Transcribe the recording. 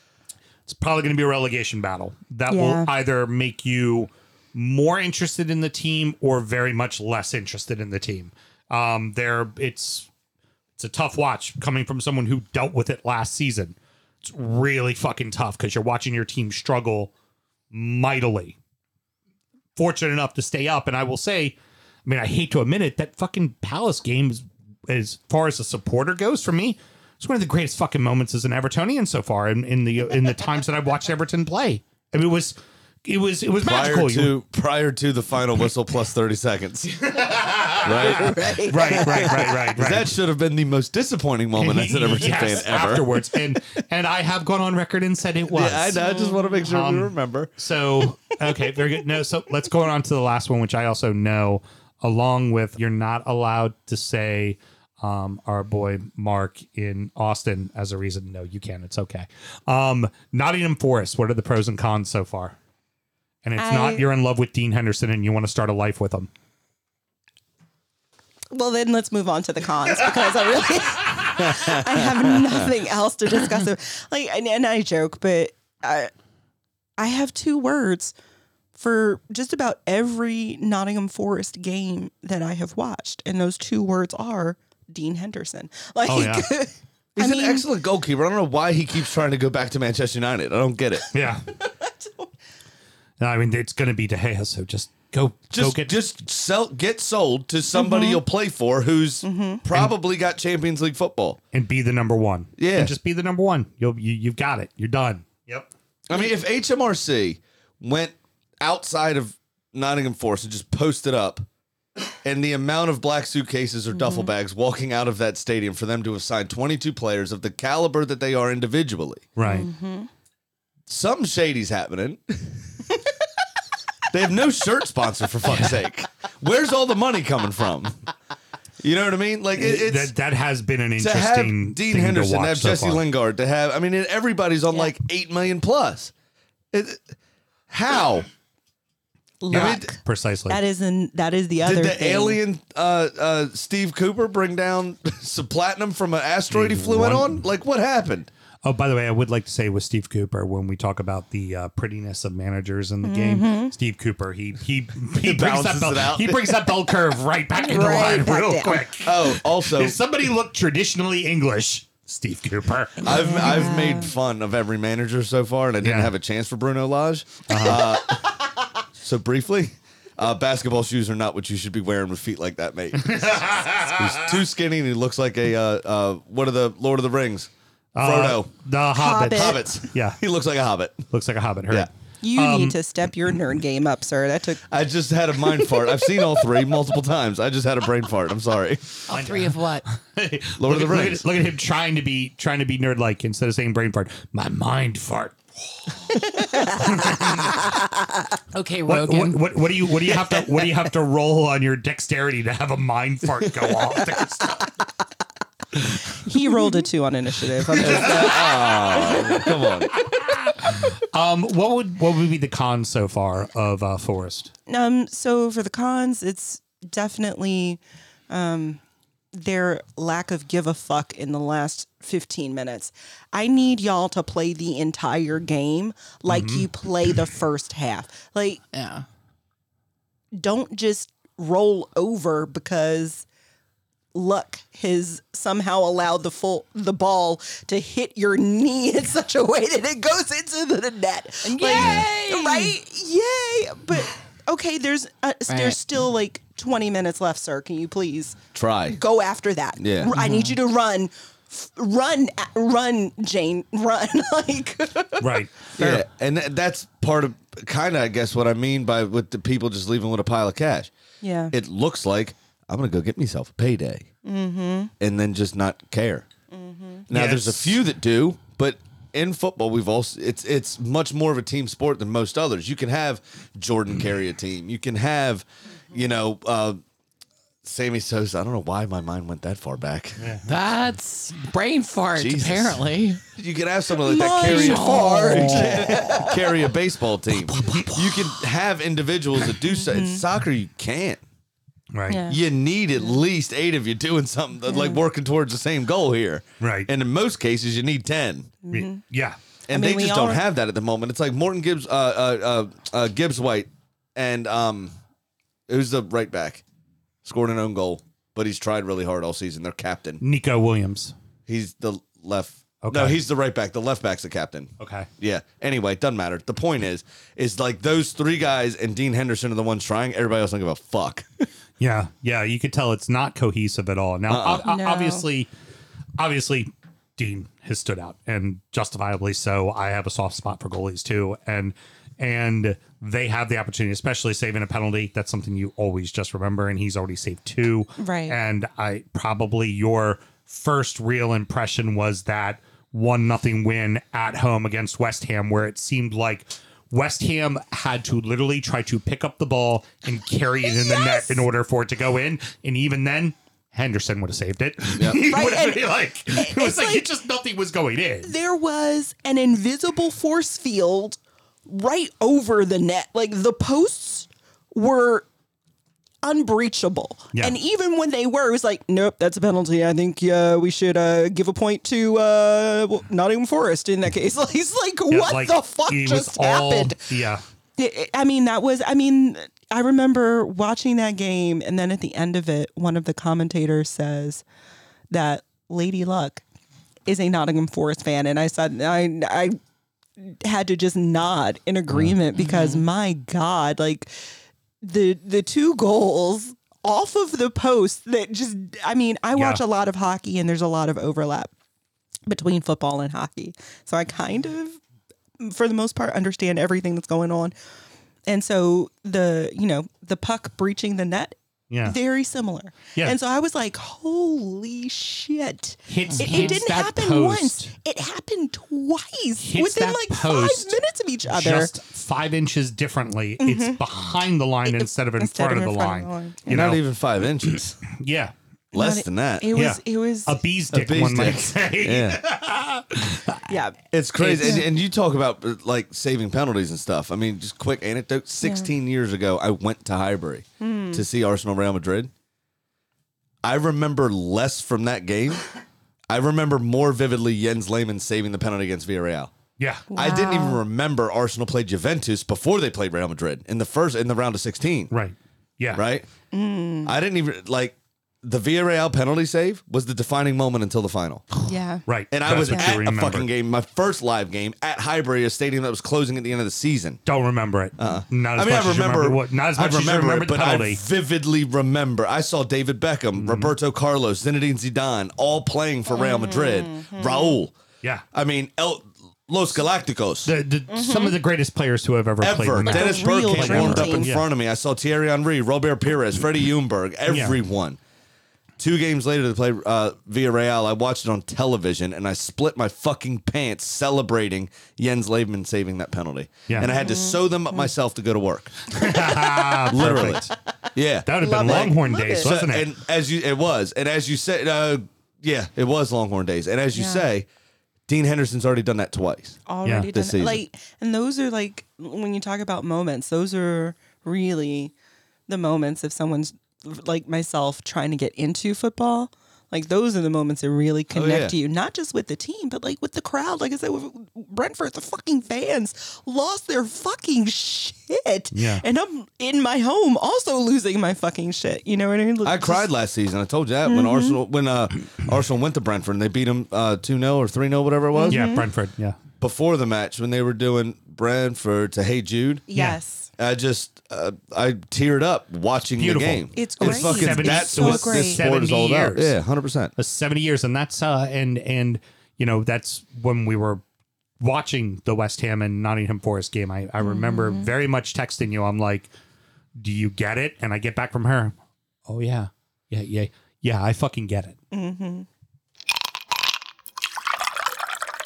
it's probably going to be a relegation battle that Yeah. will either make you more interested in the team or very much less interested in the team. Um, there, it's it's a tough watch coming from someone who dealt with it last season. It's really fucking tough because you're watching your team struggle mightily. Fortunate enough to stay up, and I will say, I mean, I hate to admit it, that fucking Palace game is, as far as a supporter goes for me, it's one of the greatest fucking moments as an Evertonian so far in, in the in the times that I've watched Everton play. I mean, it was it was it was prior magical. You- to prior to the final whistle plus 30 seconds. right? right, right, right, right, right. That should have been the most disappointing moment as an Everton Yes, fan ever. Afterwards, and and I have gone on record and said it was. Yeah, I, I just want to make sure Um, we remember. So okay, very good. No, so let's go on to the last one, which I also know. Along with you're not allowed to say um, our boy Mark in Austin as a reason. No, you can. It's okay. Um, Nottingham Forest. What are the pros and cons so far? And it's I- not you're in love with Dean Henderson and you want to start a life with him. Well, then let's move on to the cons because I really, I have nothing else to discuss. Like, and, and I joke, but I, I have two words for just about every Nottingham Forest game that I have watched, and those two words are Dean Henderson. Like, Oh, yeah. I He's mean- an excellent goalkeeper. I don't know why he keeps trying to go back to Manchester United. I don't get it. Yeah. no, I mean it's going to be De Gea, so just go go Just get Mm-hmm. just sell get sold to somebody you'll play for who's probably got Champions League football. and be the number one. Yeah. and just be the number one. You'll you, you've got it. You're done. Yep. I mean, if HMRC went outside of Nottingham Forest and just posted up, and the amount of black suitcases or duffel bags walking out of that stadium for them to have signed 22 players of the caliber that they are individually, Right. something shady's happening. they have no shirt sponsor for fuck's sake. Where's all the money coming from? You know what I mean? Like it, it's that that has been an to have interesting Dean thing Henderson, to to watch have so Jesse far. Lingard, to have I mean, and everybody's on like eight million plus. It- how luck. I mean, d- Precisely. that is an, that is the other did the thing. alien uh, uh, Steve Cooper bring down some platinum from an asteroid he flew in One- on? Like what happened? oh, by the way, I would like to say with Steve Cooper when we talk about the uh, prettiness of managers in the Mm-hmm. game, Steve Cooper he he he, brings that balances bell, it out. he brings that bell curve right back into Right line back real down. quick. Oh, also. If somebody looked traditionally English, Steve Cooper. I've I've made fun of every manager so far, and I didn't Yeah. Uh-huh. have a chance for Bruno Lage. uh so briefly, Uh, basketball shoes are not what you should be wearing with feet like that, mate. He's too skinny and he looks like a uh, uh, what are the Lord of the Rings? Uh, Frodo. the Hobbit. Hobbit. Hobbits. Yeah. he looks like a hobbit. Looks like a Hobbit. Heard. Yeah. You um, need to step your nerd game up, sir. That took I just had a mind fart. I've seen all three multiple times. I just had a brain fart. I'm sorry. All three of what? Lord of look the at- Rings. Look at, look at him trying to be trying to be nerd like instead of saying brain fart. My mind fart. Okay, What, Rogan. what, what, what do you what do you have to what do you have to roll on your dexterity to have a mind fart go off? he rolled a two on initiative. I'm just- Come on. um, what would what would be the con so far of uh, Forest? um, so for the cons, it's definitely um, their lack of give a fuck in the last 15 minutes. I need y'all to play the entire game like Mm-hmm. you play the first half. Like yeah. don't just roll over because luck has somehow allowed the full the ball to hit your knee in such a way that it goes into the net. Like, Yay! Right? Yay! But okay, there's uh, Right. there's still like 20 minutes left, sir. Can you please Try. go after that? Yeah. R- I need you to run. F- Run, a- run, Jane, run! Like, Right. Yeah, and th- that's part of kind of, I guess, what I mean by with the people just leaving with a pile of cash. Yeah. it looks like I'm gonna go get myself a payday, mm-hmm. and then just not care. Now there's a Yes. few that do, but in football, we've also it's it's much more of a team sport than most others. You can have Jordan carry a team. You can have, you know. Uh, Sammy Sosa. I don't know why my mind went that far back. That's brain farts, Jesus. apparently. You can have someone like that carry a far, carry a baseball team. You can have individuals that do so. In Mm-hmm. soccer, you can't. Right. Yeah. You need at least eight of you doing something that, like working towards the same goal here. Right. And in most cases, you need ten. Mm-hmm. Re- Yeah. And I mean, they we just don't are- have that at the moment. It's like Morton Gibbs, uh, uh, uh, uh, Gibbs White, and um, who's the right back? Scored an own goal, but he's tried really hard all season. Their captain. Nico Williams. He's the left. No, Okay. he's the right back. The left back's the captain. Okay. Yeah. Anyway, doesn't matter. The point is, is like those three guys and Dean Henderson are the ones trying. Everybody else don't give a fuck. Yeah, yeah, you could tell it's not cohesive at all. Now, ob- ob- No. obviously, obviously, Dean has stood out, and justifiably so. I have a soft spot for goalies too, and and they have the opportunity, especially saving a penalty. That's something you always just remember, and he's already saved two. Right. And I probably your first real impression was that one nothing win at home against West Ham, where it seemed like. West Ham had to literally try to pick up the ball and carry it in the net in order for it to go in, and even then, Henderson would have saved it. He Right, would have and- been like, it was it's like, like- it just nothing was going in. there was an invisible force field right over the net. Like the posts were unbreachable. Yeah. And even when they were, it was like, nope, that's a penalty. I think uh, we should uh, give a point to uh, well, Nottingham Forest in that case. Like, it's like, Yeah, what like, the fuck it was just all- happened? Yeah. It- it- eh, I mean, that was, I mean, I remember watching that game, and then at the end of it, one of the commentators says that Lady Luck is a Nottingham Forest fan, and I said, I, I had to just nod in agreement because my God, like the the two goals off of the post that just, I mean, I watch Yeah. a lot of hockey, and there's a lot of overlap between football and hockey, so I kind of for the most part understand everything that's going on and so the you know the puck breaching the net Yeah. very similar Yeah. and so i was like holy shit Hits- it, it hits didn't that happen post. once it happened twice Hits within that like post. five minutes of each other Mm-hmm. Just five inches differently. It's behind the line instead of in instead front of of the in line. front of the line. You Not know, even five inches. yeah. Less Not- than that. it was Yeah. it was A bee's dick, bee's one might dick. say. yeah. yeah It's crazy. and, and you talk about uh, like saving penalties and stuff. I mean, just quick anecdote 16 years ago, I went to Highbury Hmm. to see Arsenal Real Madrid. I remember less from that game. I remember more vividly Jens Lehmann saving the penalty against Villarreal. Yeah. I didn't even remember Arsenal played Juventus before they played Real Madrid in the first in the round of 16. Right. Yeah. right? I didn't even like the Villarreal penalty save was the defining moment until the final. Yeah. Right. And I that's was what you at a remember. fucking game, my first live game at Highbury, a stadium that was closing at the end of the season. Don't remember it. Not as Uh-uh. I mean, much I as you remember, remember what. Not as I much as you remember remember it, the but penalty. Mm-hmm. I vividly remember. I saw David Beckham, Roberto Carlos, Zinedine Zidane, all playing for Real Madrid. Mm-hmm. Raul. Yeah. I mean, El, Los Galacticos. The, the, Some Mm-hmm. of the greatest players who have ever, played. Ever. in that. Dennis a real Bergkamp dream warmed up team. in Yeah. front of me. I saw Thierry Henry, Robert Pires, Freddie Ljungberg, everyone. Two games later, they played uh, Villarreal. I watched it on television, and I split my fucking pants celebrating Jens Lehmann saving that penalty. Yeah. And I had Mm-hmm. to sew them up myself to go to work. Literally. Yeah. That would have been Longhorn days, So- wasn't it? And as you, it was, and as you said, uh, yeah, it was Longhorn days. And as you say, Dean Henderson's already done that twice. Already Yeah. done This it. season. Like, and those are like, when you talk about moments, those are really the moments if someone's like myself trying to get into football. Like those are the moments that really connect Oh, yeah. you, not just with the team, but like with the crowd. Like I said, with Brentford, the fucking fans lost their fucking shit, Yeah. and I'm in my home also losing my fucking shit. You know what I mean? I cried last season. I told you that Mm-hmm. when Arsenal when uh, Arsenal went to Brentford and they beat them uh, 2-0 or 3-0 whatever it was. yeah, Mm-hmm. Brentford. Yeah. Before the match when they were doing Brentford to Hey Jude. Yes. I just uh, I teared up watching Beautiful. the game. It's great. fucking Seventy- that's it's so what great. this sport is all about. Seventy years. Yeah, 100%. uh, 70 years and that's uh and and you know that's when we were watching the west ham and nottingham forest game i, I remember very much texting you i'm like do you get it and i get back from her oh yeah yeah yeah yeah i fucking get it